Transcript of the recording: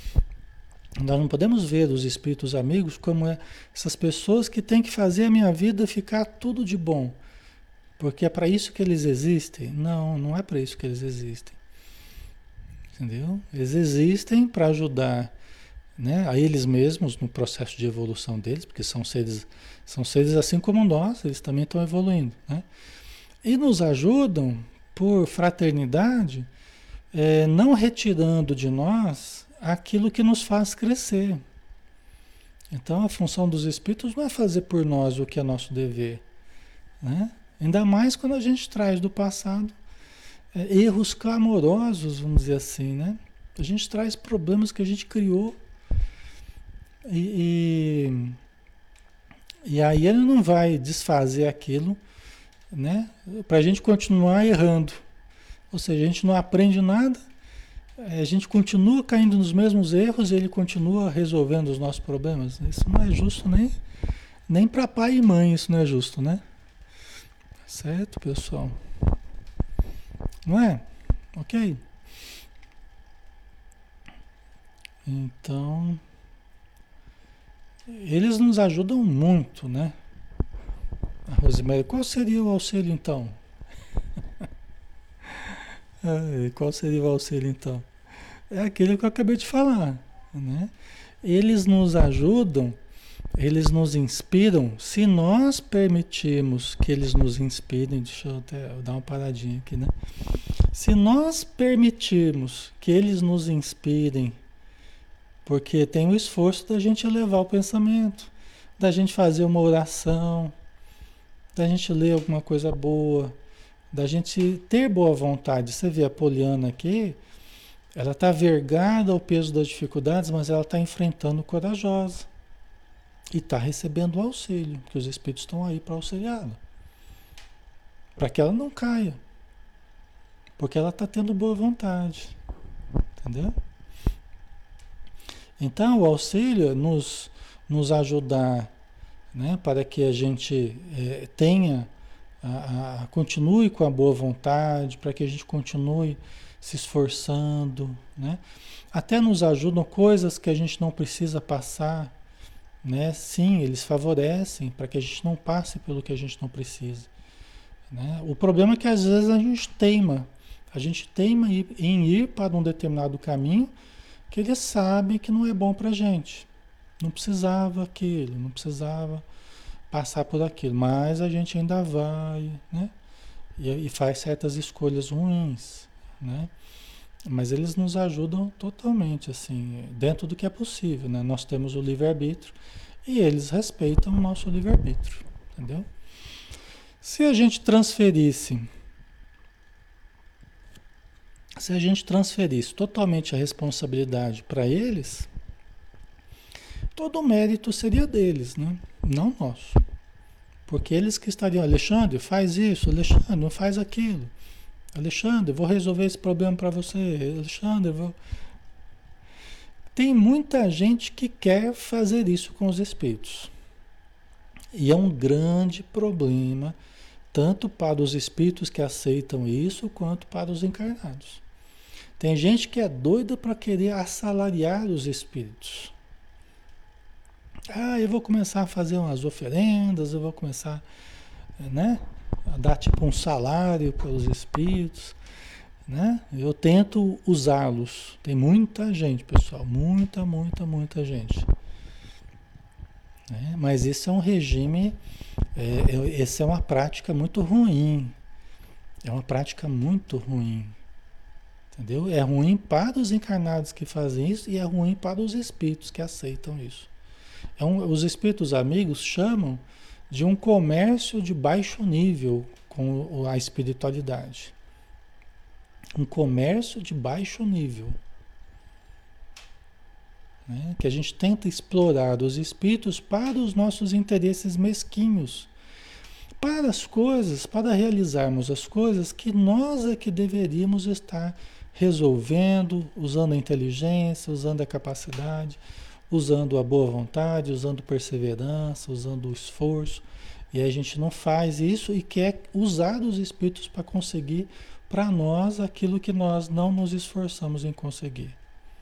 Nós não podemos ver os espíritos amigos como é essas pessoas que têm que fazer a minha vida ficar tudo de bom. Porque é para isso que eles existem? Não, não é para isso que eles existem. Entendeu? Eles existem para ajudar né, a eles mesmos no processo de evolução deles, porque são seres, são seres assim como nós, eles também estão evoluindo. Né? E nos ajudam, por fraternidade, é, não retirando de nós aquilo que nos faz crescer. Então a função dos espíritos não é fazer por nós o que é nosso dever. Né? Ainda mais quando a gente traz do passado é, erros clamorosos, vamos dizer assim. Né? A gente traz problemas que a gente criou. E, e, e aí ele não vai desfazer aquilo né? Para a gente continuar errando. Ou seja, a gente não aprende nada, eh, a gente continua caindo nos mesmos erros e ele continua resolvendo os nossos problemas. Isso não é justo nem, nem para pai e mãe, isso não é justo, né? Certo, pessoal? Não é? Ok? Então, eles nos ajudam muito, né? Rosemary, qual seria o auxílio então? é, qual seria o auxílio então? É aquele que eu acabei de falar, né? Eles nos ajudam eles nos inspiram se nós permitirmos que eles nos inspirem. Deixa eu até dar uma paradinha aqui, né? Se nós permitirmos que eles nos inspirem, porque tem o esforço da gente elevar o pensamento, da gente fazer uma oração, da gente ler alguma coisa boa, da gente ter boa vontade. Você vê a Poliana aqui, ela está vergada ao peso das dificuldades, mas ela está enfrentando corajosa. E está recebendo o auxílio, que os espíritos estão aí para auxiliá-la. Para que ela não caia. Porque ela está tendo boa vontade. Entendeu? Então, o auxílio é nos, nos ajudar né, para que a gente é, tenha, a, a, continue com a boa vontade, para que a gente continue se esforçando, né? Até nos ajudam coisas que a gente não precisa passar, né? Sim, eles favorecem para que a gente não passe pelo que a gente não precisa. Né? O problema é que às vezes a gente teima, a gente teima em ir para um determinado caminho que ele sabe que não é bom para a gente. Não precisava aquilo, não precisava passar por aquilo, mas a gente ainda vai, né? E, e faz certas escolhas ruins né? Mas eles nos ajudam totalmente, assim, dentro do que é possível, né? Nós temos o livre-arbítrio e eles respeitam o nosso livre-arbítrio, entendeu? Se a gente transferisse, se a gente transferisse totalmente a responsabilidade para eles, todo o mérito seria deles, né? Não nosso. Porque eles que estariam, Alexandre, faz isso, Alexandre, não faz aquilo. Alexandre, vou resolver esse problema para você. Alexandre, vou. Tem muita gente que quer fazer isso com os espíritos. E é um grande problema, tanto para os espíritos que aceitam isso, quanto para os encarnados. Tem gente que é doida para querer assalariar os espíritos. Ah, eu vou começar a fazer umas oferendas, eu vou começar, né? dar tipo um salário para os espíritos, né? Eu tento usá-los. Tem muita gente, pessoal, muita, muita, muita gente. Né? Mas esse é um regime, é, essa é uma prática muito ruim. É uma prática muito ruim. Entendeu? É ruim para os encarnados que fazem isso e é ruim para os espíritos que aceitam isso. É um, os espíritos amigos chamam de um comércio de baixo nível com a espiritualidade. Um comércio de baixo nível. Né? Que a gente tenta explorar os espíritos para os nossos interesses mesquinhos. Para as coisas, para realizarmos as coisas que nós é que deveríamos estar resolvendo, usando a inteligência, usando a capacidade usando a boa vontade, usando perseverança, usando o esforço. E a gente não faz isso e quer usar os espíritos para conseguir para nós aquilo que nós não nos esforçamos em conseguir.